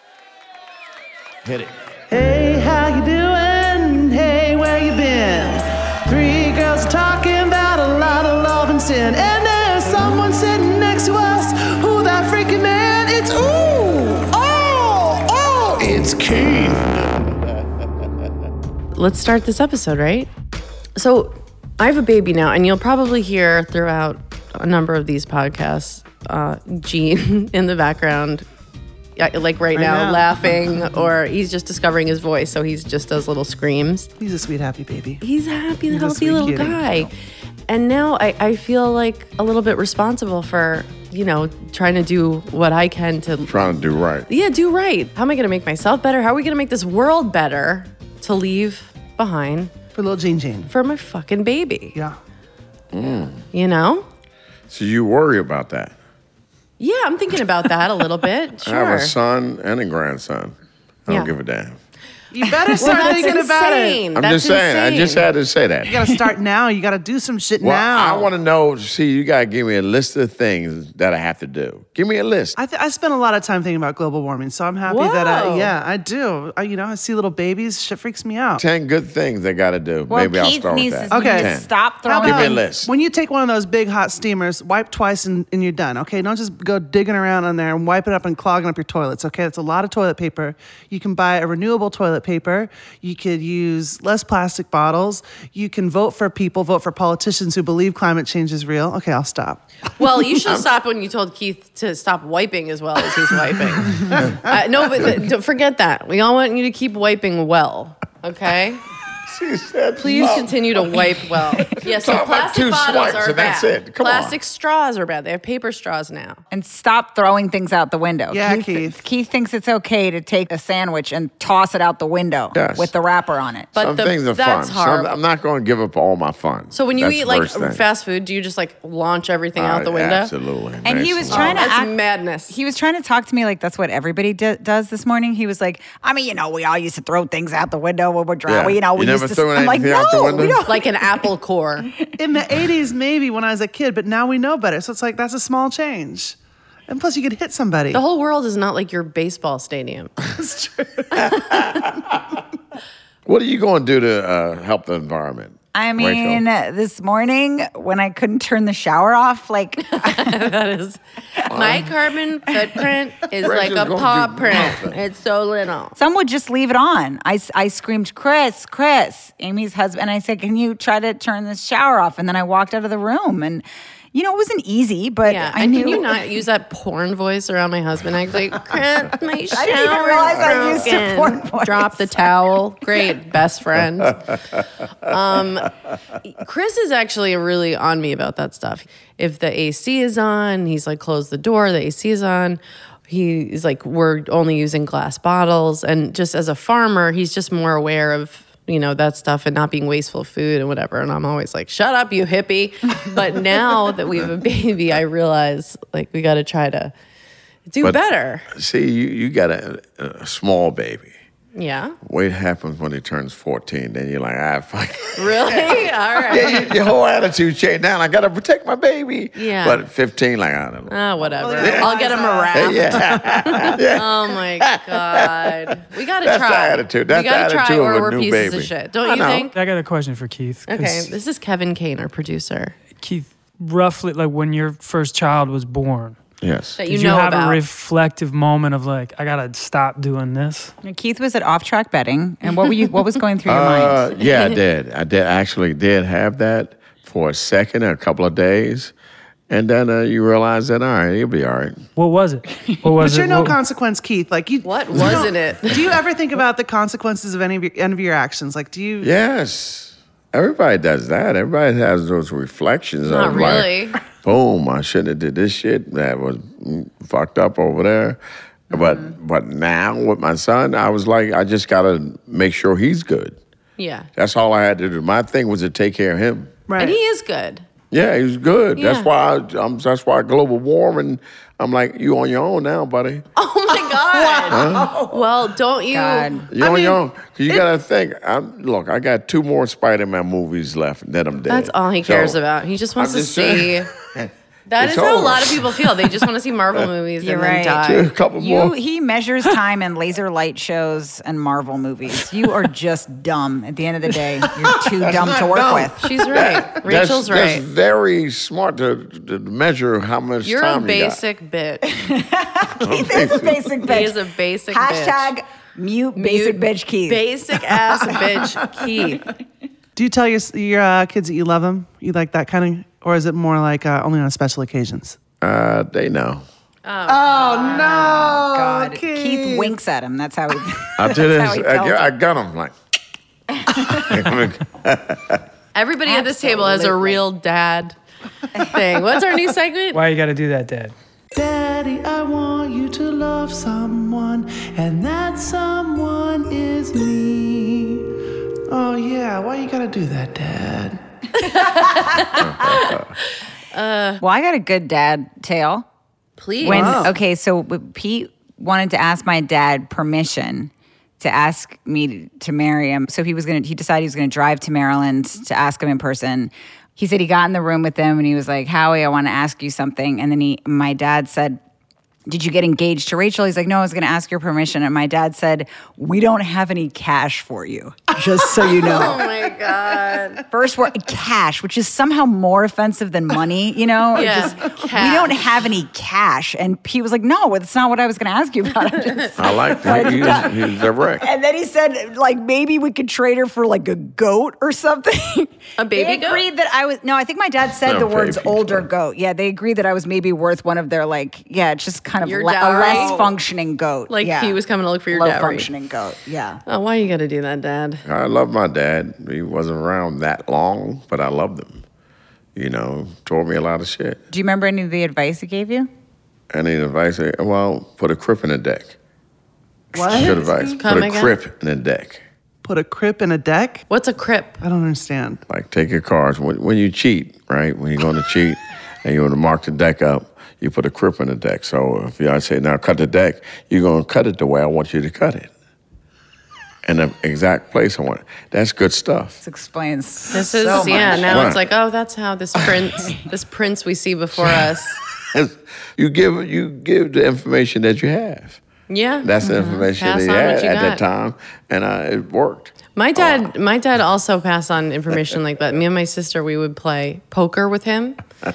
Hit it. Hey, how you doing? Hey, where you been? Three girls talking about a lot of love and sin. And there's someone sitting next to us. Who that freaking man? It's ooh, oh, oh. It's Keith. Let's start this episode, right? So, I have a baby now, and you'll probably hear throughout a number of these podcasts, uh, Gene in the background, yeah, like right now, know. laughing, or he's just discovering his voice, so he just does little screams. He's a sweet, happy baby. he's a happy, a healthy sweet little kitty. guy. And now I, I feel like a little bit responsible for, you know, trying to do what I can to, Trying to do right. yeah, do right. How am I going to make myself better? How are we going to make this world better to leave behind For little Jane Jane. for my fucking baby? Yeah. You know? So you worry about that. Yeah, I'm thinking about that a little bit. Sure. I have a son and a grandson. I Yeah. don't give a damn. You better start That's thinking about it. insane. I'm That's just saying. I just insane. had to say that. You gotta start now. You gotta do some shit Well, now. I want to know. See, you gotta give me a list of things that I have to do. Give me a list. I, th- I spend a lot of time thinking about global warming, so I'm happy that Whoa. I, yeah, I do. I, you know, I see little babies, shit freaks me out. Ten good things I gotta do. Well, Maybe I'll Keith start needs with to that. Okay. Ten. stop How throwing. Give me a about list. When you take one of those big hot steamers, wipe twice and, and you're done, okay? Don't just go digging around on there and wiping up and clogging up your toilets, okay? That's a lot of toilet paper. You can buy a renewable toilet paper. You could use less plastic bottles. You can vote for people, vote for politicians who believe climate change is real. Okay, I'll stop. Well, you should stop when you told Keith to stop wiping as well as he's wiping. uh, no, but th- don't forget that. We all want you to keep wiping well. Okay. She said, Please "Stop." continue to wipe well. Yeah, so Stop, like, plastic two bottles swipes are and bad. that's it. Come on. plastic straws are bad. They have paper straws now. and stop throwing things out the window. Yeah, Keith, Keith. thinks it's okay to take a sandwich and toss it out the window Yes. with the wrapper on it. But Some the, things are fun. that's Some- hard. I'm not going to give up all my fun. so when you That's eat the like first thing. fast food, do you just like launch everything out the Uh, window? Absolutely. And he Makes was a lot trying of- to That's act- madness. he was trying to talk to me like that's what everybody do- does this morning. He was like, I mean, you know, we all used to throw things out the window when we're driving. Yeah. You know, You we never used to. throw I'm like, anything no, out the we window?" don't. like an apple core. In the 80s, maybe when I was a kid, but now we know better. So it's like, that's a small change. And plus, you could hit somebody. The whole world is not like your baseball stadium. That's true. What are you going to do to uh, help the environment? I mean, Rachel? this morning when I couldn't turn the shower off, like that is my carbon footprint is like Rachel's a gonna paw do print. nothing. It's so little. Some would just leave it on. I, s- I screamed, Chris, Chris, Amy's husband. I said, Can you try to turn this shower off? And then I walked out of the room. And, you know, it wasn't easy, but Yeah, I and knew. can you not use that porn voice around my husband? I was like, "Crap, my shower. even realize I used to broken. porn voice. Drop the towel. Great, best friend. Um, Chris is actually really on me about that stuff. If the AC is on, he's like, close the door. The AC is on. He's like, we're only using glass bottles, and just as a farmer, he's just more aware of. You know, that stuff and not being wasteful food and whatever. And I'm always like, shut up, you hippie. But now that we have a baby, I realize like we got to try to do But- better. see, you, you got a, a small baby. Yeah. What happens when he turns 14? Then you're like, ah, fuck. Really? All right. yeah, your, your whole attitude changed down. I got to protect my baby. Yeah. But at 15, like, I don't know. Ah, whatever. Well, yeah. I'll get him a Hey, wrap. yeah. yeah. Oh my god. We gotta That's try. the attitude. we That's the gotta try attitude of or a we're new pieces of baby. shit. I Don't you know. think? I got a question for Keith. 'cause Okay. This is Kevin Kane, our producer. Keith, roughly like when your first child was born, Yes. That did you you, know have about. a reflective moment of like, I gotta stop doing this? Keith was at off track betting. And what were you? What was going through your mind? Uh, yeah, I did. I did actually did have that for a second, a couple of days, and then uh, you realize that all right, you'll be all right. What was it? What was But it? you're no What- consequence, Keith. Like you. What you wasn't know, it? Do you ever think about the consequences of any of your, any of your actions? Like, do you? Yes, everybody does that. Everybody has those reflections. Not of really. Like, Boom! I shouldn't have did this shit. That was mm, fucked up over there. Mm-hmm. But but now with my son, I was like, I just gotta make sure he's good. Yeah. That's all I had to do. My thing was to take care of him. Right. And he is good. Yeah, he was good. Yeah. That's why I, am That's why global warming. I'm like, you on your own now, buddy. Oh my God. Well, don't you? God. You I on your mean, own. 'Cause You gotta think. I'm look. I got two more Spider-Man movies left, and then I'm dead. That's all he So, cares about. He just wants I'm to just see. saying. That It's is how a over. lot of people feel. They just want to see Marvel movies You're and then right. a die. couple You more. he measures time in laser light shows and Marvel movies. You are just dumb. At the end of the day, you're too dumb to work dumb. with. She's right. That's- Rachel's that's right. very smart to, to measure how much You're a time basic bitch. You got. He's a basic bitch. He is a basic bitch. Hashtag mute basic Mute bitch Keith. Basic ass bitch Keith. Do you tell your your uh, kids that you love them? You like that kind of, or is it more like uh, only on special occasions? Uh, they know. God. Keith winks at him. That's how he. I did this. how he tells I, I it. got him. Like, Everybody at this table has a Absolutely. real dad thing. What's our new segment? Why you got to do that, Dad? Daddy, I want you to love someone, and that someone is me. Oh yeah, why you gotta do that, Dad? well, I got a good dad tale. Please. When Wow. okay, so w- Pete wanted to ask my dad permission to ask me to, to marry him. So he was gonna. He decided he was gonna drive to Maryland to ask him in person. He said he got in the room with him and he was like, "Howie, I want to ask you something." And then he, my dad said. Did you get engaged to Rachel? He's like, no, I was going to ask your permission. And my dad said, We don't have any cash for you, just so you know. Oh my God. First word, cash, which is somehow more offensive than money, you know? It Yeah, We cash. don't have any cash. And Pete was like, no, it's not what I was going to ask you about. I'm just- I like that. He was, he was direct. and then he said, like, maybe we could trade her for like a goat or something. A baby They goat? agreed that I was, no, I think my dad said No, the words baby older goat. goat. Yeah, they agreed that I was maybe worth one of their, like, yeah, just kind of Your le- a dowry? Oh. less functioning goat. Like yeah. he was coming to look for your Low dowry. functioning goat. Yeah. Oh, why you got to do that, Dad? I love my dad. He wasn't around that long, but I loved him. You know, taught me a lot of shit. Do you remember any of the advice he gave you? Any advice? eh, Well, put a crip in a deck. What? Good advice. Come put a again? crip in a deck. Put a crip in a deck? What's a crip? I don't understand. Like take your cards when, when you cheat, right? When you're going to cheat and you want to mark the deck up, you put a crip in the deck. So if I say now cut the deck, you're going to cut it the way I want you to cut it, in the exact place I want. it. That's good stuff. This explains. This is so yeah. much. Now Right. it's like, oh, that's how this prince, this prince we see before us. you give you give the information that you have. Yeah, That's the information Mm-hmm. Pass that he on had what you at got. that time, and uh, it worked. My dad, my dad also passed on information like that. Me and my sister, we would play poker with him,